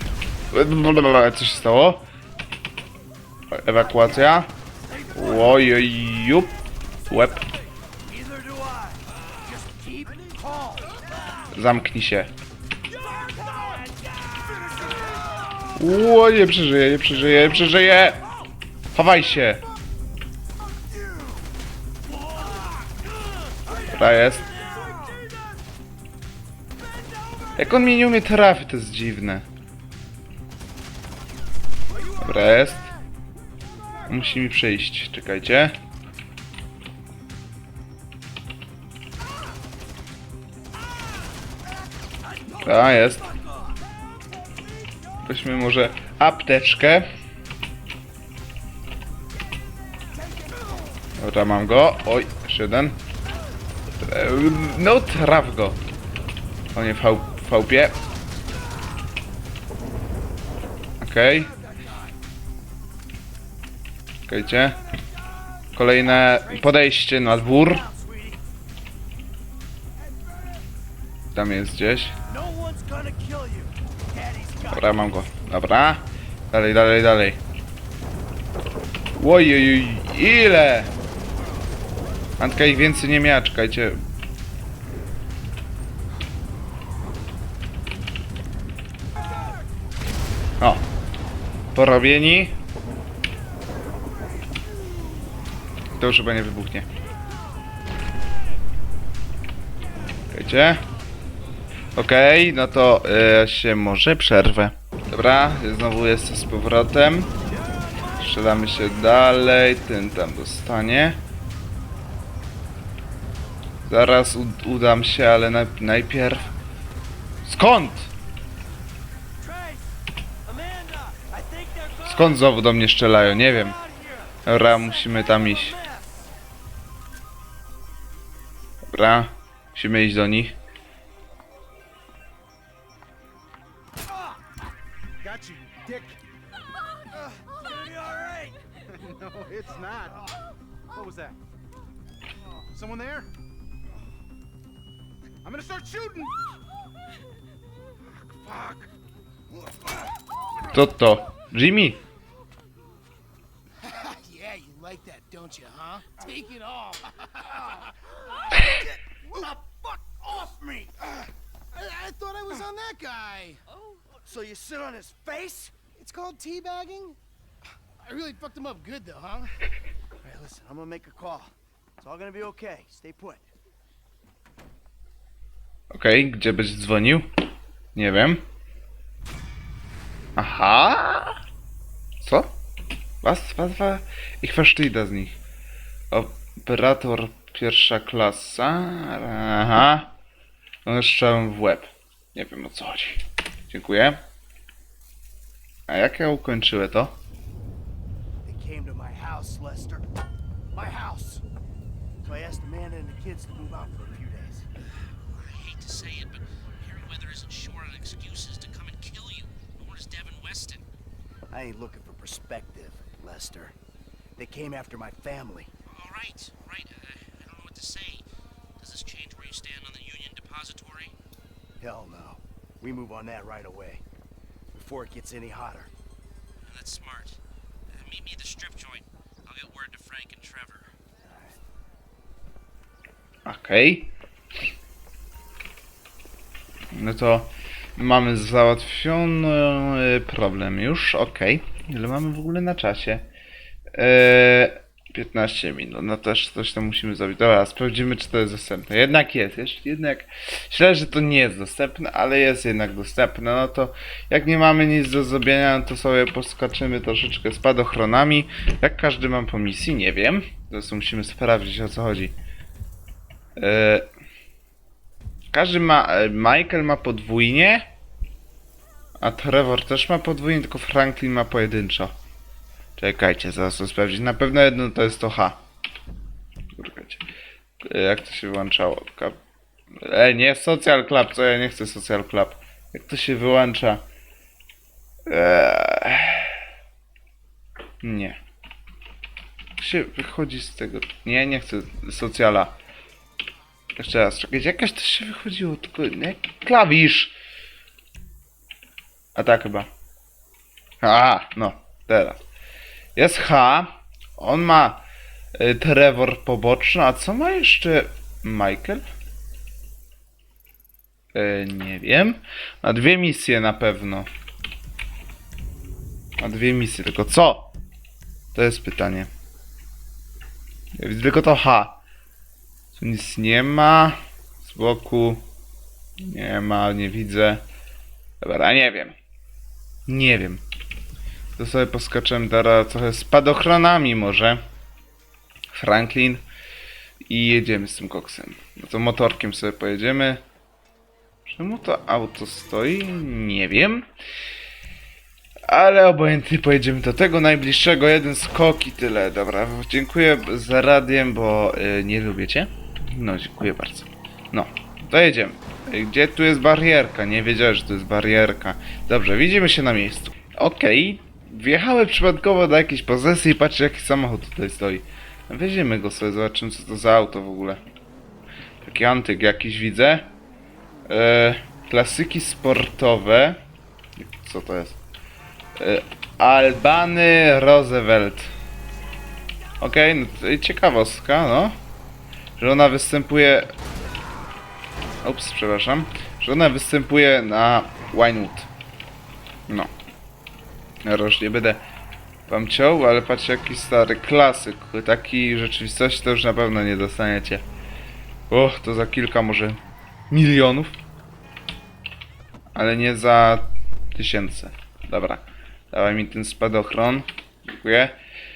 Co się stało? Ewakuacja. Łojojup. Łeb. Zamknij się. Ło, nie przeżyję, nie przeżyję, nie przeżyję! Chowaj się! Dobra, jest. Jak on mnie nie umie trafić, to jest dziwne. Dobra, jest. Musi mi przyjść, czekajcie. A, jest. Weźmy może apteczkę. Dobra, mam go. Oj, jeszcze jeden. No, traf go. O nie, VP. Okej. Czekajcie. Kolejne podejście na dwór. Tam jest gdzieś. Dobra, mam go. Dobra. Dalej, dalej, dalej. Ojej, ile? Antka ich więcej nie miała, czekajcie. O. Porobieni. To już chyba nie wybuchnie. Czekajcie. Okej, no to e, się może przerwę. Dobra, znowu jestem z powrotem. Strzelamy się dalej, ten tam dostanie. Zaraz udam się, ale na, najpierw... Skąd? Skąd znowu do mnie strzelają? Nie wiem. Dobra, musimy tam iść. Dobra, musimy iść do nich. Got you, I'm gonna start shooting. Fuck. Co to? Jimmy? Yeah, you like that, don't you, huh? Take it off. What the fuck off me? I, I thought I was on that guy. So you sit on his face? It's called teabagging. I really fucked him up good, though, huh? Hey, listen, I'm gonna make a call. It's all gonna be okay. Stay put. Okej, gdzie byś dzwonił? Nie wiem. Aha! Co? Was, was, was? Ich verstehe das nicht. Operator pierwsza klasa. Aha. No strzałem w łeb. Nie wiem o co chodzi. Dziękuję. A jak ja ukończyłem to? My house. So I asked Amanda and the kids to move out for I ain't looking for perspective, Lester. They came after my family. All right, all right. Uh, I don't know what to say. Does this change where you stand on the Union Depository? Hell no. We move on that right away. Before it gets any hotter. That's smart. Uh, meet me at the strip joint. I'll get word to Frank and Trevor. Okej. No to mamy załatwiony problem już, okej. Ile mamy w ogóle na czasie? Eee, 15 minut, no też coś tam musimy zrobić. Dobra, sprawdzimy czy to jest dostępne. Jednak jest, jeszcze, jednak myślę, że to nie jest dostępne, ale jest jednak dostępne. No to jak nie mamy nic do zrobienia, no to sobie poskaczymy troszeczkę spadochronami. Jak każdy mam po misji, nie wiem. Zresztą musimy sprawdzić o co chodzi. E, każdy ma. e, Michael ma podwójnie. A Trevor też ma podwójnie, tylko Franklin ma pojedynczo. Czekajcie, zaraz to sprawdzić. Na pewno jedno to jest to H. Czekajcie. E, Jak to się wyłączało? E, nie, Social Club, co ja nie chcę Social Club. Jak to się wyłącza? Eee... Nie. Jak się wychodzi z tego? Nie, nie chcę socjala. Jeszcze raz, czekajcie, jakaś to się wychodziło, tylko nie, klawisz. A tak chyba. A, no, teraz. Jest H. On ma y, Trevor poboczny, a co ma jeszcze Michael? Y, nie wiem. Ma dwie misje na pewno. Ma dwie misje, tylko co? To jest pytanie. Ja widzę tylko to H. Tu nic nie ma. Z boku. Nie ma, nie widzę. Dobra, nie wiem. Nie wiem. To sobie poskoczyłem teraz trochę spadochronami może. Franklin. I jedziemy z tym koksem. No to motorkiem sobie pojedziemy. Czemu to auto stoi? Nie wiem. Ale obojętnie pojedziemy do tego najbliższego. Jeden skok i tyle. Dobra, dziękuję za radiem, bo y, nie lubię cię. No, dziękuję bardzo. No, to jedziemy. Y, Gdzie tu jest barierka? Nie wiedziałem, że tu jest barierka. Dobrze, widzimy się na miejscu. Okej, wjechałem przypadkowo do jakiejś posesji i patrzcie jaki samochód tutaj stoi. Weźmiemy go sobie, zobaczymy co to za auto w ogóle. Taki antyk jakiś widzę. E, klasyki sportowe. Co to jest? E, Albany Roosevelt. Okej, no to i ciekawostka, no. Że ona występuje... Ups, przepraszam. Że ona występuje na Winewood. No. Już nie będę wam ciął, ale patrzcie jaki stary klasyk. Taki rzeczywistości to już na pewno nie dostaniecie. Och, to za kilka może milionów. Ale nie za tysięcy. Dobra. Dawaj mi ten spadochron. Dziękuję.